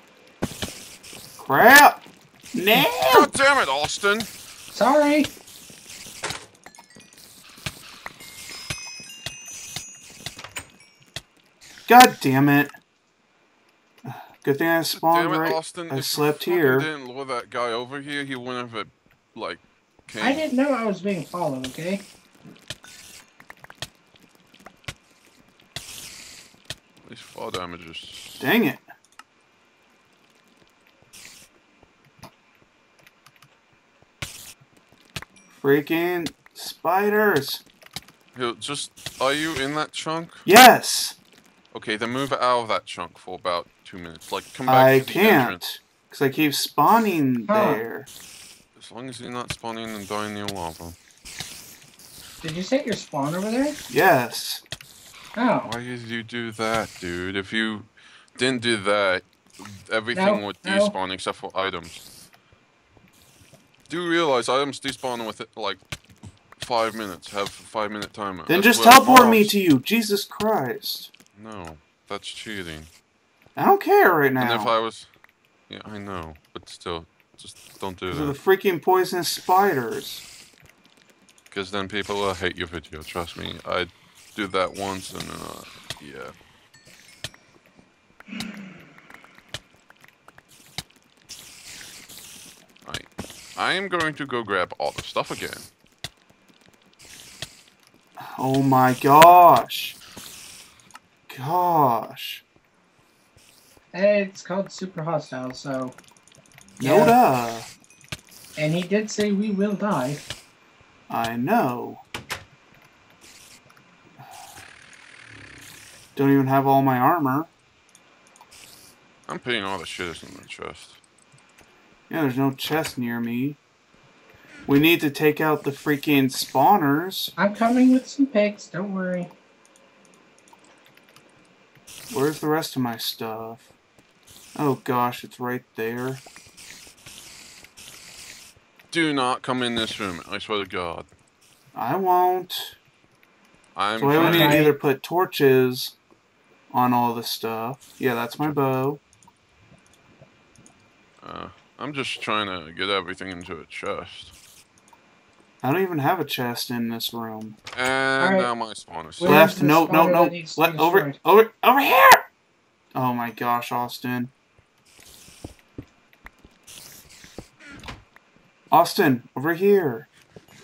Crap! No! God damn it, Austin! Sorry. God damn it! Good thing I spawned Damn it, right. Austin! I if you slept fucking here. Didn't lure that guy over here. He wouldn't have uh, like. Came. I didn't know I was being followed, okay? At least fall damages. Dang it! Freaking spiders! Here, just are you in that chunk? Yes! Okay, then move out of that chunk for about two minutes. Like, come back I to the entrance. can't. Because I keep spawning Huh. there. As long as you're not spawning and dying near lava. Did you set your spawn over there? Yes. Oh. Why did you do that, dude? If you didn't do that, everything No, would no. despawn except for items. Do you realize items despawn with it, like five minutes? Have a five minute timer. Then As just teleport me to you. Jesus Christ. No, that's cheating. I don't care right now. And if. I was, yeah, I know, but still, just don't do Because of the freaking poisonous spiders. Because then people will hate your video. Trust me, I did that once, and uh, yeah. I am going to go grab all the stuff again. Oh my gosh. Gosh. Hey, it's called Super Hostile, so. No duh. And he did say we will die. I know. Don't even have all my armor. I'm putting all the shit in my chest. Yeah, there's no chest near me. We need to take out the freaking spawners. I'm coming with some pigs, don't worry. Where's the rest of my stuff? Oh gosh, it's right there. Do not come in this room. I swear to God. I won't. I'm So we would trying- need to either put torches on all the stuff. Yeah, that's my bow. uh, I'm just trying to get everything into a chest. I don't even have a chest in this room. And Alright. now my spawn is Left, no, no, no. that Let over, over, over here. Oh my gosh, Austin. Austin, over here.